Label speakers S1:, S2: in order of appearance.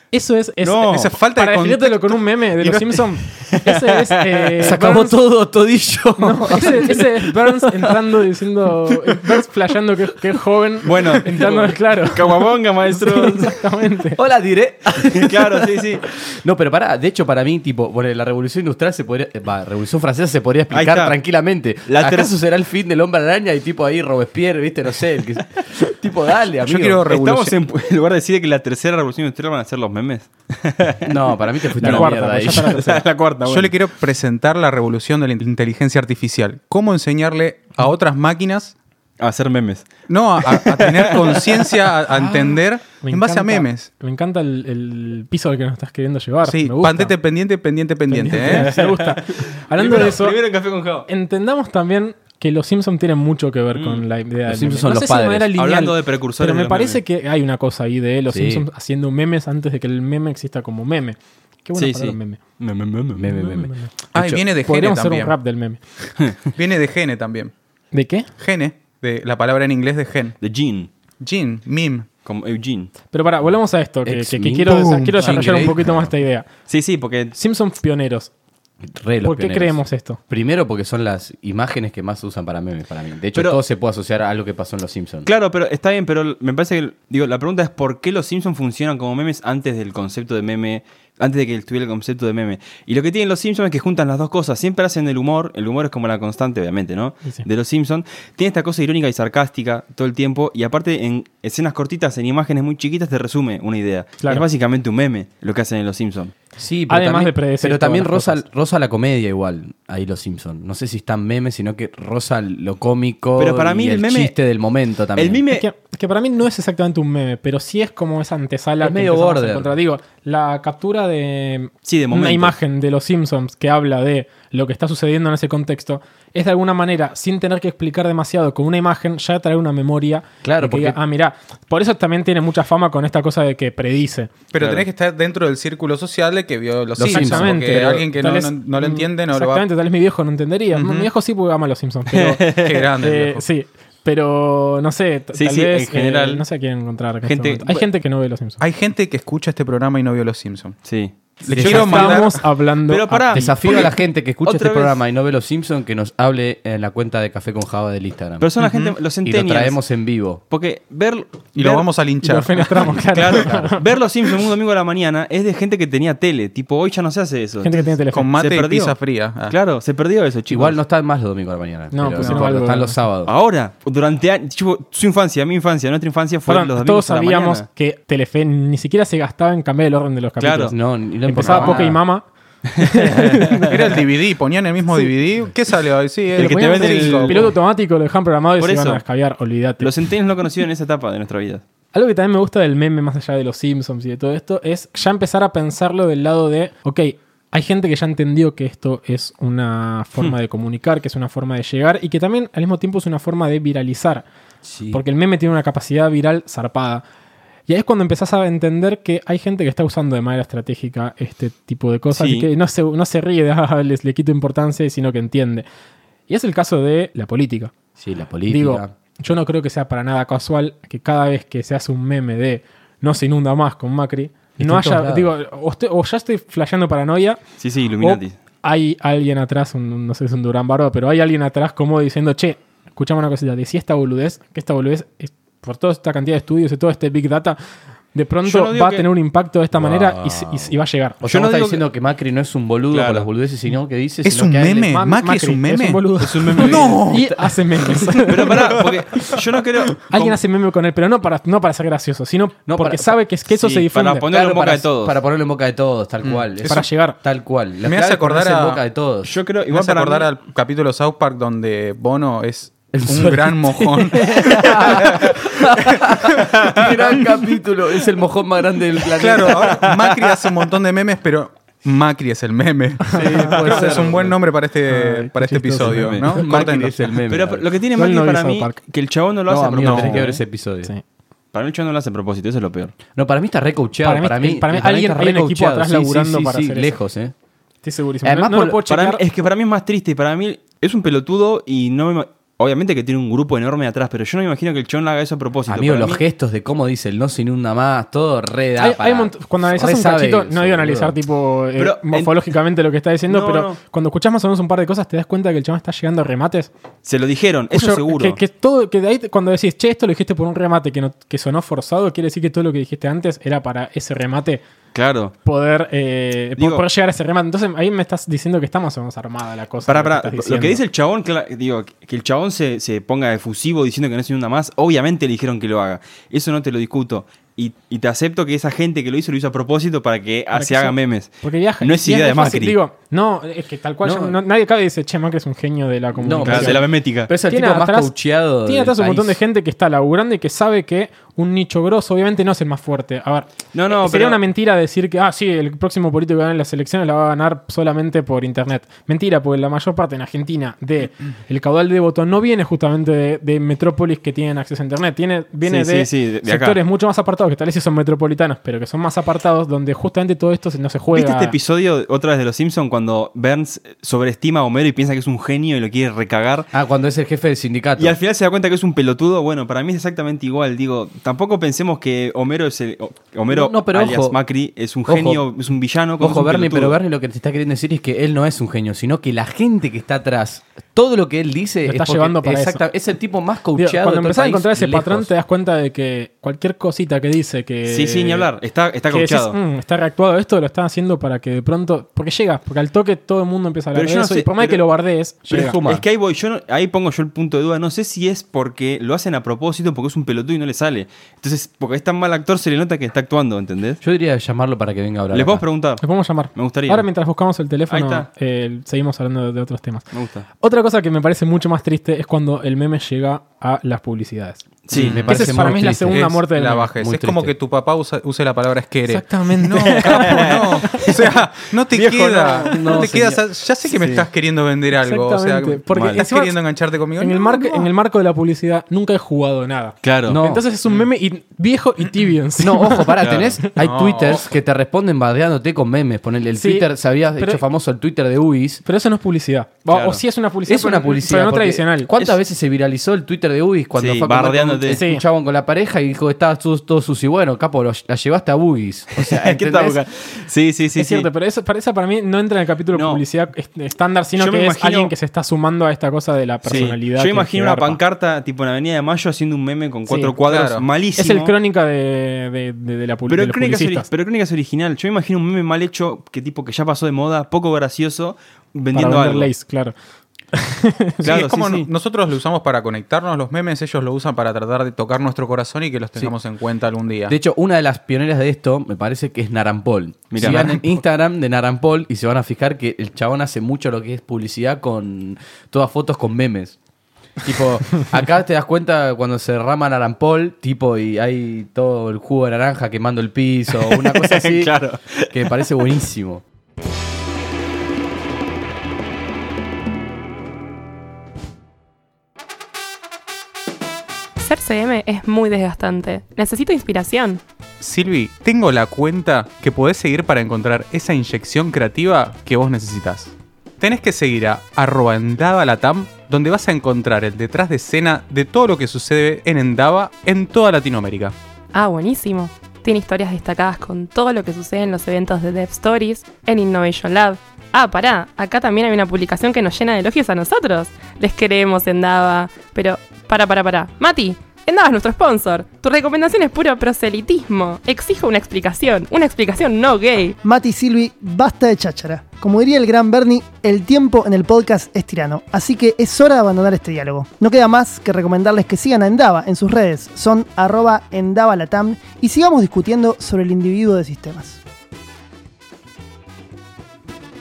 S1: Eso es. es
S2: No,
S1: es-
S3: esa falta de
S1: para definírtelo con un meme de
S2: Y
S1: los
S2: no-
S1: Simpsons. Ese es. eh,
S4: Se acabó
S1: Burns-
S4: todo, todillo.
S1: No, ese, ese es Burns entrando diciendo. eh, Burns flasheando que, que es joven.
S2: Bueno,
S1: entrando, claro.
S2: Caguabonga, maestro.
S1: Exactamente.
S4: Hola, diré.
S2: claro, sí, sí.
S4: No, pero pará, de hecho, para mí, tipo, bueno, la revolución industrial se podría. eh, Va, revolución francesa se podría
S2: Ahí
S4: explicar
S2: está.
S4: tranquilamente.
S2: La ter-
S4: ¿Acaso será el fin del hombre araña y tipo ahí Robespierre, viste? No sé. el que- tipo, dale, amigo.
S3: quiero re-
S2: Estamos en, en lugar de decir que la tercera revolución industrial van a ser los memes.
S4: No, para mí te fuiste
S1: La
S4: a la
S1: cuarta, pues,
S4: mierda ahí.
S1: ya está la tercera.
S2: la cuarta. está
S3: Yo
S2: bueno.
S3: le quiero presentar la revolución de la inteligencia artificial. ¿Cómo enseñarle a
S1: Mm.
S3: otras máquinas
S2: A hacer memes.
S3: No, a, a- a tener conciencia, a, a entender
S1: Ah, Me
S3: en base a
S1: encanta-
S3: memes.
S1: Me encanta el, el piso al que nos estás queriendo llevar.
S3: Sí,
S1: me gusta.
S3: pantete pendiente, pendiente, pendiente. ¿eh?
S1: Me gusta. Hablando
S2: Primero-
S1: de eso,
S2: Primero en café con Java.
S1: entendamos también que los Simpsons tienen mucho que ver con la idea de
S4: Simpsons son los padres.
S2: Hablando de precursores
S1: Pero
S2: de
S1: me
S2: los
S1: parece
S2: memes.
S1: que hay una cosa ahí de los
S4: Sí.
S1: Simpsons haciendo memes antes de que el meme exista como meme. Qué bueno
S2: Sí,
S1: para
S2: sí.
S1: los memes.
S2: Meme, meme, meme.
S4: Meme, meme.
S3: Ay, Ah, viene de gene
S1: Podríamos hacer
S3: también.
S1: un rap del meme.
S3: Viene de gene también.
S1: ¿De qué?
S3: Gene, de la palabra en inglés de gen.
S2: De Gene.
S3: Gene, meme.
S2: Como Eugene.
S1: Pero para, volvemos a esto, que, que- que
S4: X-Men.
S1: quiero, desa-
S3: Boom.
S1: quiero desarrollar un
S3: Increíble.
S1: poquito más esta idea.
S2: Sí, sí, porque
S1: Simpsons pioneros.
S4: Re los
S1: ¿Por qué
S4: pioneros.
S1: creemos esto?
S4: Primero porque son las imágenes que más se usan para memes para mí. De hecho,
S2: Pero-
S4: todo se puede asociar a algo que pasó en Los Simpsons.
S2: Claro, pero está bien, pero me parece que digo, la pregunta es por qué los Simpsons funcionan como memes antes del concepto de meme, antes de que estuviera el concepto de meme. Y lo que tienen los Simpsons es que juntan las dos cosas, siempre hacen el humor, el humor es como la constante, obviamente, ¿no?
S1: Sí, sí.
S2: De los Simpsons, tiene esta cosa irónica y sarcástica todo el tiempo y aparte en escenas cortitas, en imágenes muy chiquitas te resume una idea.
S1: Claro.
S2: Es básicamente un meme lo que hacen en los Simpsons.
S4: Sí, pero
S1: Además
S4: también,
S1: de predecir
S4: pero también
S1: todas las
S4: rosa,
S1: cosas.
S4: rosa la comedia igual, ahí los Simpsons. No sé si están memes, sino que rosa lo cómico
S2: Pero para mí
S4: y
S2: el
S4: el
S2: meme-
S4: chiste del momento también.
S2: El meme
S1: Es que, es que para mí no es exactamente un meme, pero sí es como esa antesala
S4: Es
S1: que
S4: medio
S1: empezamos a
S4: border.
S1: encontrar. Digo, la captura de,
S2: Sí, de
S1: una
S2: momentos.
S1: imagen de los Simpsons que habla de lo que está sucediendo en ese contexto es de alguna manera, sin tener que explicar demasiado con una imagen, ya traer una memoria.
S4: Claro,
S1: de que
S4: porque-
S1: diga, ah, mirá, por eso también tiene mucha fama con esta cosa de que predice.
S3: Pero
S2: Claro.
S3: tenés que estar dentro del círculo social de que vio
S4: Los
S3: los, Simpsons.
S4: Simpsons.
S3: Porque alguien que
S1: Tal
S3: no,
S1: vez- mm,
S3: no- no lo entiende no lo va
S1: Exactamente, tal vez mi viejo no entendería.
S3: Ujú.
S1: Mi viejo sí porque ama a los Simpsons, pero...
S3: Qué grande.
S1: eh,
S3: viejo.
S1: sí, pero no sé, t-
S2: Sí,
S1: tal
S2: sí,
S1: vez,
S2: en
S1: eh,
S2: general.
S1: no sé a quién encontrar. en este
S2: Gente-
S1: momento. Hay gente que no ve los Simpsons.
S3: Hay gente que escucha este programa y no vio los Simpsons.
S2: Sí.
S3: Le
S1: Ya
S3: quiero mandar.
S1: estamos hablando.
S2: Pero pará.
S1: a-
S4: Desafío a la gente que escucha
S2: otra
S4: este
S2: vez-
S4: programa y no ve Los Simpsons que nos hable en la cuenta de Café con Java del Instagram.
S2: Pero son la gente, los
S4: y lo
S2: centennials.
S4: traemos en vivo.
S2: Porque ver
S3: Y lo
S2: ver-
S3: vamos a
S1: y lo
S3: linchar.
S1: fenestramos, claro.
S2: Claro, ver los Simpsons un domingo a la mañana es de gente que tenía tele. Tipo, hoy ya no se hace eso.
S1: Gente que tiene teléfono.
S3: Con mate y
S2: perdió.
S3: pizza fría. Ah.
S2: Claro, se perdió eso, chicos.
S4: Igual no están más los domingos a la mañana.
S1: No,
S4: pero
S1: pusieron
S4: importa,
S1: algo-
S4: están los sábados.
S2: Ahora, durante años, tipo, su infancia, mi infancia, nuestra infancia fue
S1: Perdón,
S2: los domingos
S1: todos
S2: a la
S1: sabíamos
S2: mañana.
S1: que Telefe ni siquiera se gastaba en cambiar el orden de los capítulos.
S2: Claro.
S4: No, ni lo Ah,
S1: Empezaba
S4: importaba.
S1: Poké y Mama.
S3: Era el DVD, ponían el mismo DVD. ¿Qué salió? Sí,
S2: El que te
S1: Ponían
S2: vende el-
S1: piloto automático, lo dejaban programado y
S2: Por
S1: se iban
S2: eso.
S1: a descaviar, olvídate.
S2: Los centenios no conocieron esa etapa de nuestra vida.
S1: Algo que también me gusta del meme, más allá de los Simpsons y de todo esto, es ya empezar a pensarlo del lado de, ok, hay gente que ya entendió que esto es una forma de comunicar, que es una forma de llegar y que también al mismo tiempo es una forma de viralizar.
S4: Sí.
S1: Porque el meme tiene una capacidad viral zarpada. Y ahí es cuando empezás a entender que hay gente que está usando de manera estratégica este tipo de cosas
S2: Sí.
S1: y que no se, no se ríe de, "Ah, les, le quito importancia, sino que entiende. Y es el caso de la política.
S4: Sí, la política.
S1: Digo, yo no creo que sea para nada casual que cada vez que se hace un meme de no se inunda más con Macri,
S4: Está
S1: no
S4: en
S1: haya,
S4: todos lados.
S1: digo, o, estoy- o ya estoy flasheando paranoia,
S2: Sí, sí,
S1: o
S2: Illuminati.
S1: hay alguien atrás, un- no sé, es un Durán Barba, pero hay alguien atrás como diciendo, che, escuchamos una cosita, decía esta boludez, que esta boludez, es- por toda esta cantidad de estudios y todo este Big Data,
S2: Yo
S1: de
S2: no
S1: pronto
S2: digo
S1: va
S2: que-
S1: a tener un impacto de esta
S4: Wow.
S1: manera y, se- y se- y va a llegar.
S4: O sea,
S2: Yo no
S4: vos estás
S2: digo
S4: diciendo que... Macri no es un boludo
S2: Claro.
S4: por las boludeces, sino que dice.
S3: ¿Es
S4: sino
S3: un
S4: que a él le-
S3: meme?
S1: Ma-
S3: ¿Macri es un meme?
S1: Es un boludo.
S2: Es Eh, un meme.
S3: ¡No!
S1: Y hace memes.
S2: Pero pará, porque yo no creo.
S1: Alguien
S2: con-
S1: hace meme con él, pero no para, no para ser gracioso, sino
S4: No,
S1: porque
S4: para-
S1: sabe que, es- que eso
S2: Sí,
S1: se difunde.
S2: para
S1: Para,
S2: poner- Ponerlo en boca
S4: para,
S2: de todos.
S4: Para ponerlo en boca de todos, tal
S1: Mm.
S4: cual. Es-
S1: para llegar.
S4: Tal cual. La
S3: Me hace
S4: clave es
S3: acordar
S4: ponerse
S3: a-
S4: en boca de todos.
S2: Yo creo.
S3: Me vas a
S2: para
S3: acordar
S2: mí-
S3: al capítulo South Park donde Bono es un
S4: suerte.
S3: gran mojón.
S4: Gran capítulo. Es el mojón más grande del planeta.
S3: claro, ahora Macri hace un montón de memes, pero Macri es el meme. Creo que
S4: ser,
S3: es un buen nombre para este,
S1: Ay,
S3: para
S1: qué
S3: este
S1: chistoso
S3: episodio,
S2: meme.
S3: ¿no?
S4: Macri
S3: Córtenlo.
S4: es el meme.
S2: Pero lo que tiene
S1: Yo
S2: Macri
S1: no vi
S2: para
S1: South
S2: mí,
S1: Park.
S2: que el chabón no lo
S4: no,
S2: hace a
S4: amigo,
S2: propósito. ¿eh?
S4: tenés que ver ese episodio.
S1: Sí.
S2: Para mí el chabón no lo hace a propósito, eso es lo peor.
S4: No, para mí está recoachado.
S1: Para mí-
S4: Para mí,
S1: para mí alguien-
S4: está
S1: hay un equipo
S4: recoachado.
S1: atrás
S4: Sí, sí,
S1: laburando
S4: sí,
S1: para
S4: sí,
S1: hacer eso.
S4: lejos, ¿eh?
S1: Estoy segurísimo.
S4: Además,
S1: no, no lo
S4: por-
S1: puedo
S2: Para mí,
S1: checar.
S2: es que para mí es más triste. Para mí es un pelotudo y no me. ima- Obviamente que tiene un grupo enorme atrás, pero yo no me imagino que el chabón haga eso a propósito.
S4: Amigo,
S2: Para
S4: los
S2: mí-
S4: gestos de cómo dice el no se inunda más, todo re da
S1: Hay- hay
S4: para-
S1: mont- cuando analizas
S4: re
S1: un
S4: sabe
S1: cachito,
S4: eso,
S1: no digo analizar
S4: boludo.
S1: tipo eh,
S2: Pero en-
S1: morfológicamente lo que está diciendo,
S2: No,
S1: pero
S2: no.
S1: cuando escuchás más o menos un par de cosas te das cuenta que el chabón está llegando a remates.
S2: Se lo dijeron, eso
S1: Cuyo-
S2: seguro.
S1: Que, que todo, que de ahí te- cuando decís, che, esto lo dijiste por un remate que, no- que sonó forzado, quiere decir que todo lo que dijiste antes era para ese remate
S2: Claro.
S1: poder, eh, po-
S2: Digo-
S1: poder llegar a ese remate. Entonces ahí me estás diciendo que está más o menos armada la cosa.
S2: Pará,
S1: lo que
S2: pará.
S1: estás
S2: Lo
S1: diciendo.
S2: que dice el chabón, cla- digo, que el chabón se, se ponga efusivo diciendo que no es una más, obviamente le dijeron que lo haga. Eso no te lo discuto. Y, y te acepto que esa gente que lo hizo lo hizo a propósito para que
S1: Para
S2: se
S1: que
S2: haga
S1: sea-
S2: memes.
S1: Porque viaja.
S2: No es
S1: viaja
S2: idea de
S1: fácil.
S2: Macri.
S1: Digo, no, es que tal cual.
S4: No.
S1: yo- no- nadie acá dice, che, Macri es un genio de la
S4: No,
S1: comunicación.
S2: Claro, de la memética.
S4: Pero es el
S1: Tiene
S4: tipo más
S1: atrás-
S4: coacheado.
S1: Tiene
S4: del
S1: atrás un montón de
S4: país.
S1: gente que está laburando y que sabe que un nicho grosso obviamente no es el más fuerte. A ver,
S2: No, no,
S1: eh, sería
S2: pero-
S1: una mentira decir que, ah, sí, el próximo político que gane las elecciones la va a ganar solamente por internet. Mentira, porque la mayor parte en Argentina de el caudal de voto no viene justamente de, de metrópolis que tienen acceso a internet. Tiene, viene
S2: Sí,
S1: de,
S2: sí, sí, de- de acá.
S1: sectores mucho más apartados, que tal vez sí son metropolitanos, pero que son más apartados, donde justamente todo esto se- no se juega.
S2: ¿Viste este episodio otra vez de Los Simpsons cuando Burns sobreestima a Homero y piensa que es un genio y lo quiere recagar?
S4: Ah, cuando es el jefe del sindicato.
S2: Y al final se da cuenta que es un pelotudo. Bueno, para mí es exactamente igual. Digo, tampoco pensemos que Homero es el. o- Homero,
S4: No, no, pero
S2: alias
S4: ojo.
S2: Macri, es un
S4: Ojo.
S2: genio, es un villano. cuando es
S4: Ojo,
S2: un
S4: Bernie,
S2: pelotudo.
S4: pero Bernie lo que te está queriendo decir es que él no es un genio, sino que la gente que está atrás, todo lo que él dice
S1: Lo está
S4: es porque-
S1: llevando para
S4: exacta- es el tipo más
S1: Digo,
S4: coacheado. de
S1: cuando
S4: todo el
S1: empezás a
S4: país,
S1: encontrar ese
S4: lejos.
S1: patrón te das cuenta de que cualquier cosita que dice que...
S2: Sí, sí,
S4: eh,
S2: ni hablar. Está, está
S1: que decís,
S2: cauchado.
S1: "Mm, está reactuado esto, lo están haciendo para que de pronto. Porque llega, porque al toque todo el mundo empieza a hablar
S2: Pero
S1: de
S2: yo no
S1: eso.
S2: sé,
S1: y por más
S2: pero-
S1: que lo bardees,
S2: Pero
S1: llega.
S2: es que ahí voy, yo no- ahí pongo yo el punto de duda. No sé si es porque lo hacen a propósito, porque es un pelotudo y no le sale. Entonces, porque es tan mal actor, se le nota que está actuando, ¿entendés?
S4: Yo diría llamarlo para que venga a hablar.
S2: Les podemos
S4: acá.
S2: preguntar.
S1: Le podemos llamar.
S2: Me gustaría.
S1: Ahora mientras buscamos el
S2: Ahí
S1: teléfono,
S2: está.
S1: eh, seguimos hablando de, de otros temas.
S2: Me gusta.
S1: Otra cosa que me parece mucho más triste es cuando el meme llega a las publicidades.
S2: Sí,
S4: me
S2: me
S1: Esa
S4: parece
S1: es para
S4: muy
S1: mí es la
S4: triste.
S1: segunda
S3: Es
S1: muerte del
S3: la
S1: meme.
S3: bajez.
S4: Muy
S3: Es como
S4: triste.
S3: que tu papá usa- use la palabra esquere.
S1: Exactamente.
S3: No, capo, no. O sea, no te
S2: Viejo,
S3: queda.
S2: no,
S3: No,
S2: no,
S3: te
S2: señor.
S3: quedas. Ya sé que me estás queriendo vender algo. O sea,
S1: Exactamente, porque
S3: estás
S1: encima-
S3: queriendo engancharte conmigo.
S1: en, el
S3: No,
S1: marco,
S3: no.
S1: en el marco de la publicidad nunca he jugado nada.
S2: Claro.
S4: No.
S1: Entonces es un meme y- viejo y tibio encima.
S4: No, ojo, pará, tenés. Hay
S3: No,
S4: twitters
S3: ojo.
S4: que te responden bardeándote con memes. Ponele el
S1: Sí,
S4: Twitter, se había
S1: pero-
S4: hecho famoso el Twitter de Ubis.
S1: Pero eso no es publicidad. O-
S2: Claro.
S1: O sí es una publicidad.
S4: Es una
S1: pero-
S4: publicidad.
S1: Pero no
S4: porque
S1: tradicional.
S4: ¿Cuántas
S2: Es-
S4: veces se viralizó el Twitter de Ubis cuando
S2: Sí,
S4: fue a comer
S2: bardeándote.
S4: con-
S1: Sí.
S4: un chabón con la pareja y dijo, estaba su- todo sucio? Bueno, capo, lo- la llevaste a Ubis. O sea,
S2: ¿Qué tal,
S4: ¿entendés?
S2: Boca? Sí, sí, sí.
S1: es
S2: sí.
S1: cierto, pero eso, para, esa para mí no entra en el capítulo
S2: No.
S1: publicidad est- estándar, sino
S2: Yo
S1: que
S2: me
S1: es
S2: imagino-
S1: alguien que se está sumando a esta cosa de la
S2: Sí.
S1: personalidad.
S2: Yo
S1: que-
S2: imagino
S1: que
S2: una
S1: garpa.
S2: pancarta tipo en Avenida de Mayo haciendo un meme con
S1: Sí,
S2: cuatro cuadros
S3: claro.
S2: malísimo.
S1: Es el crónica de, de- de- de la publicidad.
S2: pero
S1: de los
S2: crónicas, ori-
S1: publicistas.
S2: pero crónicas original. Yo me imagino un meme mal hecho que tipo que ya pasó de moda, poco gracioso, vendiendo
S1: para vender
S2: algo.
S1: Lays, claro.
S3: Sí,
S2: Claro,
S3: es como
S2: sí,
S3: no-
S2: sí.
S3: nosotros lo usamos para conectarnos, los memes, ellos lo usan para tratar de tocar nuestro corazón y que los tengamos en cuenta algún día.
S4: De hecho, una de las pioneras de esto me parece que es Narampol.
S2: Mirá.
S4: Sigan en Instagram de Narampol y se van a fijar que el chabón hace mucho lo que es publicidad con todas fotos con memes. Tipo, acá te das cuenta cuando se derrama Narampol, tipo, y hay todo el jugo de naranja quemando el piso, una cosa así.
S2: Claro.
S4: Que me parece buenísimo.
S5: Ser CM es muy desgastante. Necesito inspiración.
S3: Silvi, tengo la cuenta que podés seguir para encontrar esa inyección creativa que vos necesitas. Tenés que seguir a arroba Endava Latam, donde vas a encontrar el detrás de escena de todo lo que sucede en Endava en toda Latinoamérica.
S5: Ah, buenísimo. Tiene historias destacadas con todo lo que sucede en los eventos de Dev Stories, en Innovation Lab. Ah, pará, acá también hay una publicación que nos llena de elogios a nosotros. Les queremos, Endava. Pero, para, para, para. Mati, Endava es nuestro sponsor. Tu recomendación es puro proselitismo. Exijo una explicación. Una explicación no gay.
S6: Mati Silvi, basta de cháchara. Como diría el gran Bernie, el tiempo en el podcast es tirano, así que es hora de abandonar este diálogo. No queda más que recomendarles que sigan a Endava en sus redes, son arroba endavalatam, y sigamos discutiendo sobre el individuo de sistemas.